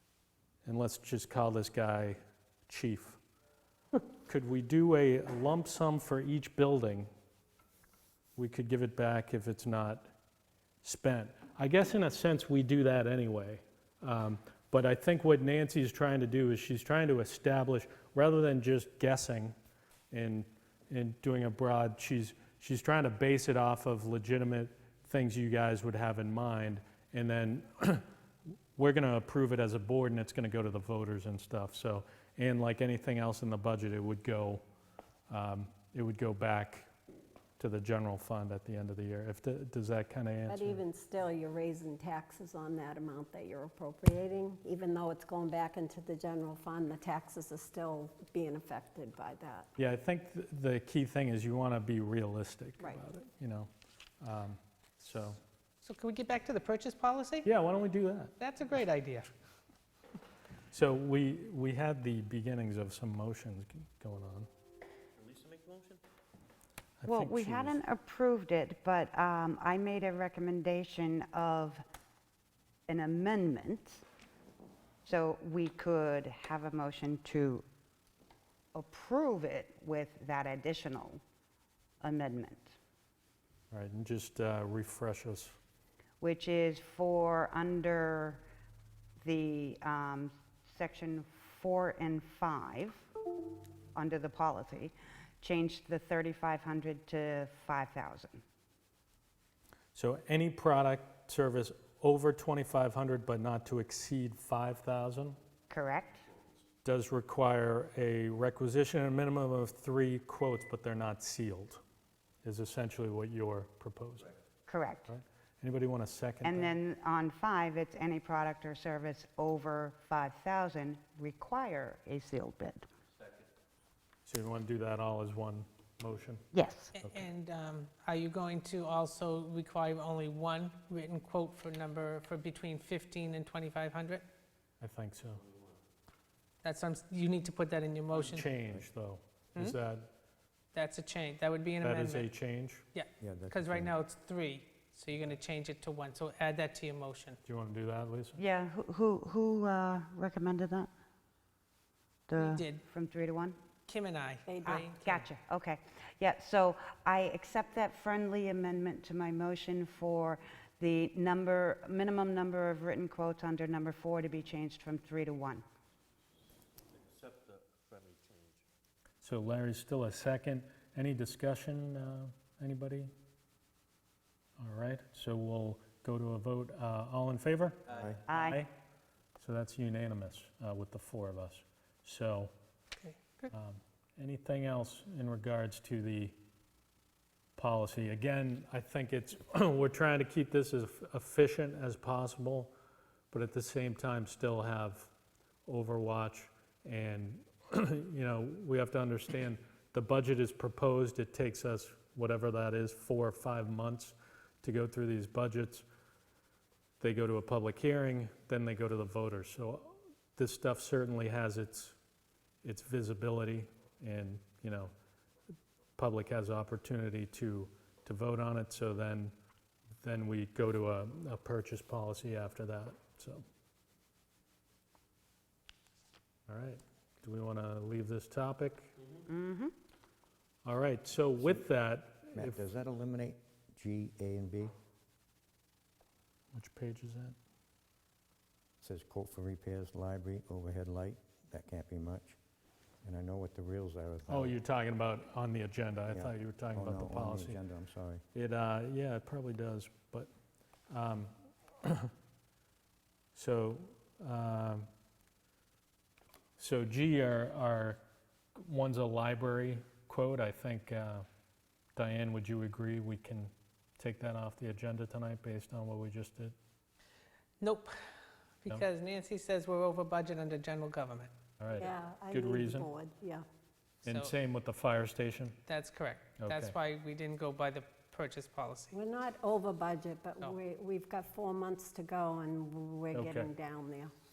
and let's just call this guy Chief. Could we do a lump sum for each building? We could give it back if it's not spent. I guess in a sense, we do that anyway. Um, But I think what Nancy is trying to do is she's trying to establish, rather than just guessing and, and doing a broad, she's, she's trying to base it off of legitimate things you guys would have in mind. And then we're going to approve it as a board and it's going to go to the voters and stuff, so. And like anything else in the budget, it would go, um, it would go back to the general fund at the end of the year. If, the- does that kind of answer? But even still, you're raising taxes on that amount that you're appropriating, even though it's going back into the general fund, the taxes are still being affected by that. Yeah, I think th- the key thing is you want to be realistic Right. about it, you know? Um, So, So can we get back to the purchase policy? yeah, why don't we do that? That's a great idea. So we, we had the beginnings of some motions g- going on. Did Lisa make a motion? Well, we hadn't approved it, but um, I made a recommendation of an amendment, so we could have a motion to approve it with that additional amendment, All right, and just uh, refresh us. which is for under the um, section four and five, under the policy, change the 3,500 to 5,000. So any product, service over 2,500 but not to exceed 5,000 Correct? does require a requisition and a minimum of three quotes, but they're not sealed, is essentially what you're proposing. Correct. Right. Anybody want a second? And that? then on five, it's any product or service over 5,000 require a sealed bid. So you want to do that all as one motion? Yes. A- And um, are you going to also require only one written quote for number, for between 15 and 2,500? I think so. That's, some- you need to put that in your motion. Change, though. Is that, That's a change. That would be an that is a amendment. change? Yeah, that's Because the right thing. now it's three, so you're going to change it to one. So add that to your motion. Do you want to do that, Lisa? Yeah, who- who, who uh, recommended that? The- did. From three to one? Kim and I. They did. Ah, Ray and Kim. Gotcha, okay. Yeah, so I accept that friendly amendment to my motion for the number, minimum number of written quotes under number four to be changed from three to one. So Larry's still a second. Any discussion, uh, anybody? All right, so we'll go to a vote. Uh, All in favor? Aye. Aye. So that's unanimous uh, with the four of us. So Okay, good. um, anything else in regards to the policy? Again, I think it's, we're trying to keep this as efficient as possible, but at the same time, still have overwatch. And, you know, we have to understand, the budget is proposed, it takes us, whatever that is, four or five months to go through these budgets. They go to a public hearing, then they go to the voters. So this stuff certainly has its, its visibility and, you know, public has opportunity to, to vote on it. So then, then we go to a, a purchase policy after that, so. All right, do we want to leave this topic? Mm-hmm. All right, so with that, Matt, if- does that eliminate G, A, and B? It which page is that? says quote for repairs, library, overhead light, that can't be much. And I know what the reels are about. Oh, you're talking about on the agenda. I Yeah. thought you were talking Oh, about the no, on policy. agenda, I'm sorry. It, uh, yeah, it probably does, but, um, so, um, so G are, are, one's a library quote, I think, uh, Diane, would you agree we can take that off the agenda tonight based on what we just did? Nope, No. because Nancy says we're over budget under general government. All right, Yeah, I Good need the reason. board, yeah. and So same with the fire station? that's correct. That's Okay. why we didn't go by the purchase policy. We're not over budget, but No. we, we've got four months to go and we're Okay. getting down there.